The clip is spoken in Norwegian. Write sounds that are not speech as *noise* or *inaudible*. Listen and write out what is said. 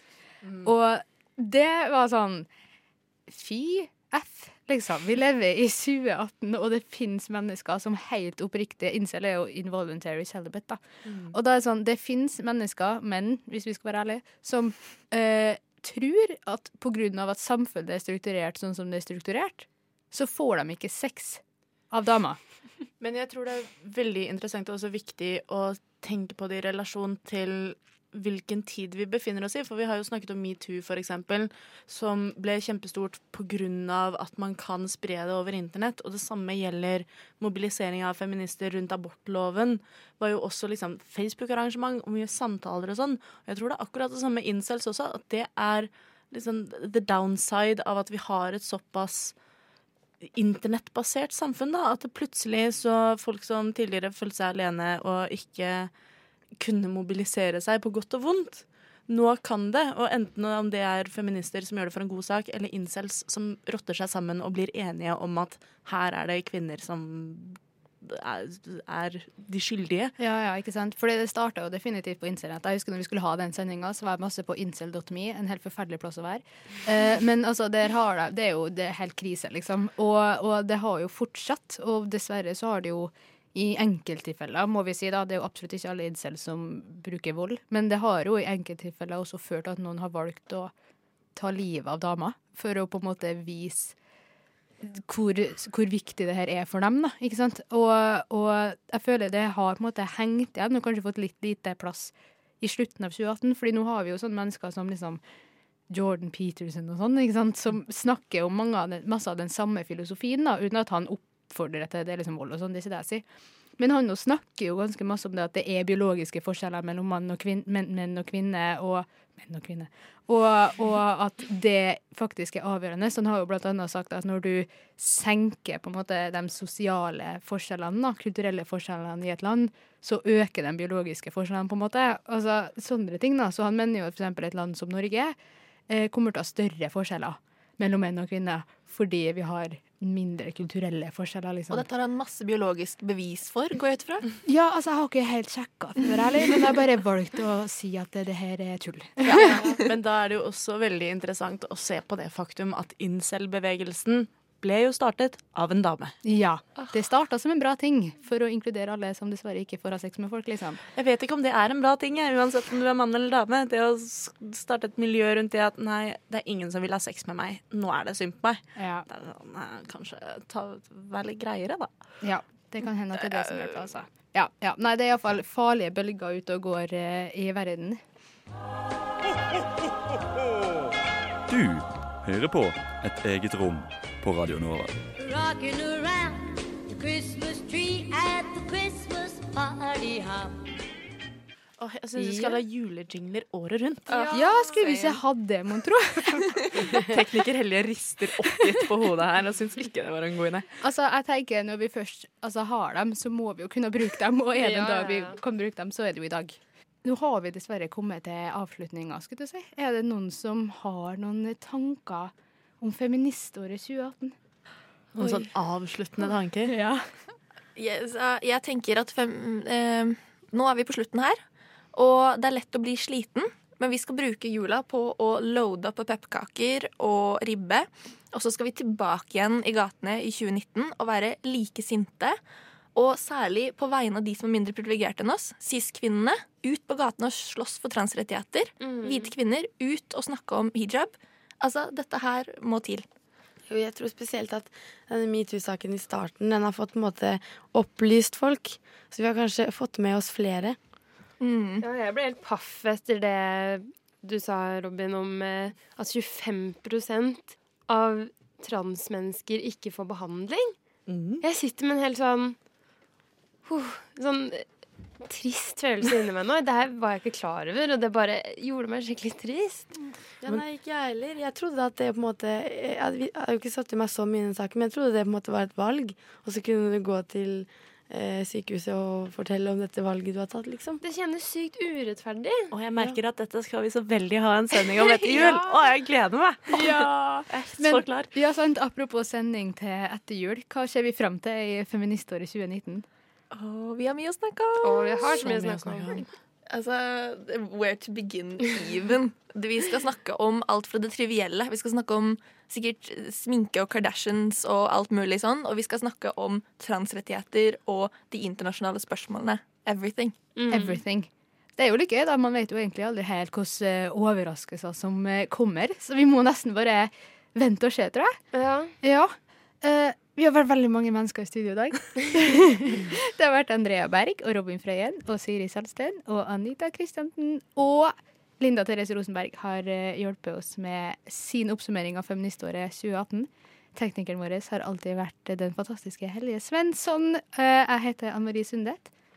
Og det var sånn Fy F, liksom. Vi lever i 2018, og det fins mennesker som helt oppriktig Incel er jo involuntary celibate, da. Og da er det sånn, det fins mennesker, menn, hvis vi skal være ærlige, som eh, tror at av at samfunnet er strukturert sånn som det er strukturert, så får de ikke sex av damer. *laughs* Men jeg tror det er veldig interessant og også viktig å tenke på det i relasjon til hvilken tid vi befinner oss i. For vi har jo snakket om metoo, eksempel, som ble kjempestort av at man kan spre det over internett. Og det samme gjelder mobilisering av feminister rundt abortloven. var jo også liksom Facebook-arrangement og mye samtaler og sånn. Og jeg tror det er akkurat det samme med incels også, at det er liksom the downside av at vi har et såpass internettbasert samfunn, da. At det plutselig så folk som tidligere følte seg alene og ikke kunne mobilisere seg på godt og vondt, nå kan det. Og enten om det er feminister som gjør det for en god sak, eller incels som rotter seg sammen og blir enige om at her er det kvinner som er, er de skyldige. Ja, ja, ikke sant? For det starta jo definitivt på internett. Jeg husker når vi skulle ha den sendinga, så var jeg masse på incel.me. En helt forferdelig plass å være. Eh, men altså, der har det, det er jo det er helt krise, liksom. Og, og det har jo fortsatt. Og dessverre så har det jo I enkelttilfeller, må vi si, da. Det er jo absolutt ikke alle incels som bruker vold. Men det har jo i enkelttilfeller også ført til at noen har valgt å ta livet av damer. For å på en måte vise hvor, hvor viktig det her er for dem, da. Ikke sant? Og, og jeg føler det har på en måte hengt igjen og kanskje fått litt lite plass i slutten av 2018. fordi nå har vi jo sånne mennesker som liksom Jordan Peterson og sånn, ikke sant, som snakker om mange av den, masse av den samme filosofien, da, uten at han oppfordrer til det er liksom vold og sånn, det er ikke det jeg sier. Men han snakker jo ganske masse om det at det er biologiske forskjeller mellom menn, og kvinner, og menn og kvinner. Og, og at det faktisk er avgjørende. Så han har jo blant annet sagt at når du senker på en måte de sosiale forskjellene, da, kulturelle forskjellene i et land, så øker de biologiske forskjellene, på en måte. Altså sånne ting, da. Så han mener jo at f.eks. et land som Norge eh, kommer til å ha større forskjeller mellom menn og kvinner fordi vi har mindre kulturelle forskjeller. Liksom. Og dette har han masse biologisk bevis for, går jeg ut fra? *laughs* Ja, altså jeg har ikke helt sjekka før, ærlig, men jeg har bare valgt å si at det, det her er tull. Ja, men da er det jo også veldig interessant å se på det faktum at incel-bevegelsen ble jo startet av en dame. Ja. Det starta som en bra ting for å inkludere alle som dessverre ikke får ha sex med folk, liksom. Jeg vet ikke om det er en bra ting, jeg, uansett om du er mann eller dame. Det å starte et miljø rundt det at nei, det er ingen som vil ha sex med meg. Nå er det synd på meg. Ja. Det er sånn, eh, kanskje ta, være litt greiere, da. Ja, det kan hende at det er det som hjelper, altså. Ja, ja. Nei, det er iallfall farlige bølger ute og går eh, i verden. Du hører på Et eget rom på Radio Nova. Rocking around the Christmas tree at the Christmas party hop. Åh, jeg syns vi skal ha julejingler året rundt. Ja, skulle hvis jeg hadde det, mon tro? *laughs* Tekniker Hellige rister oppgitt på hodet her og syns ikke det var en god idé. Altså, jeg tenker Når vi først altså, har dem, så må vi jo kunne bruke dem. Og er det Ja, dag vi ja, ja. kan bruke dem, så er det jo i dag. Nå har vi dessverre kommet til avslutninga, skulle du si. Er det noen som har noen tanker om feministåret 2018? Noen sånn avsluttende tanker? Ja. Jeg, jeg tenker at fem, eh, nå er vi på slutten her, og det er lett å bli sliten. Men vi skal bruke jula på å loade opp på pepperkaker og ribbe. Og så skal vi tilbake igjen i gatene i 2019 og være like sinte. Og særlig på vegne av de som er mindre privilegerte enn oss, cis-kvinnene, ut på gatene og slåss for transrettigheter. Hvite kvinner, ut og snakke om hijab. Altså, dette her må til. Jo, jeg tror spesielt at denne metoo-saken i starten Den har fått på en måte opplyst folk. Så vi har kanskje fått med oss flere. Ja, jeg ble helt paff etter det du sa, Robin, om eh, at 25% av transmennesker ikke får behandling. Jeg sitter med en helt sånn uh, Sånn trist følelse inni meg nå. Det her var jeg ikke klar over, og det bare gjorde meg skikkelig trist. Ja, nei, ikke jeg heller. Jeg trodde at det på en måte Jeg hadde har jo ikke satt i meg så mye i den saken, men jeg trodde det på en måte var et valg. Og så kunne du gå til eh, sykehuset og fortelle om dette valget du har tatt, liksom. Det kjennes sykt urettferdig. Og jeg merker at dette skal vi så veldig ha en sending om etter *laughs* jul. Å, jeg gleder meg! *laughs* Ja. Jeg er Men, klar. Ja, sant. Apropos sending til etter jul. Hva ser vi fram til i feministåret 2019? Å, vi har mye å snakke om. Å, vi har så mye å snakke om. Altså, where to begin even. *laughs* Vi skal snakke om alt fra det trivielle. Vi skal snakke om sikkert sminke og Kardashians og alt mulig sånn. Og vi skal snakke om transrettigheter og de internasjonale spørsmålene. Everything. Everything. Det er jo litt gøy, da. Man vet jo egentlig aldri helt hvilke eh, overraskelser som eh, kommer. Så vi må nesten bare vente og se, tror jeg. Ja. Eh, vi har vært veldig mange mennesker i studio i dag. *laughs* det har vært Andrea Berg og Robin Frøyen og Siri Salsten og Anita Kristiansen og Linda Therese Rosenberg har eh, hjulpet oss med sin oppsummering av feministåret 2018. Teknikeren vår har alltid vært den fantastiske Hellige Svensson. Eh, jeg heter Ann Marie Sundet.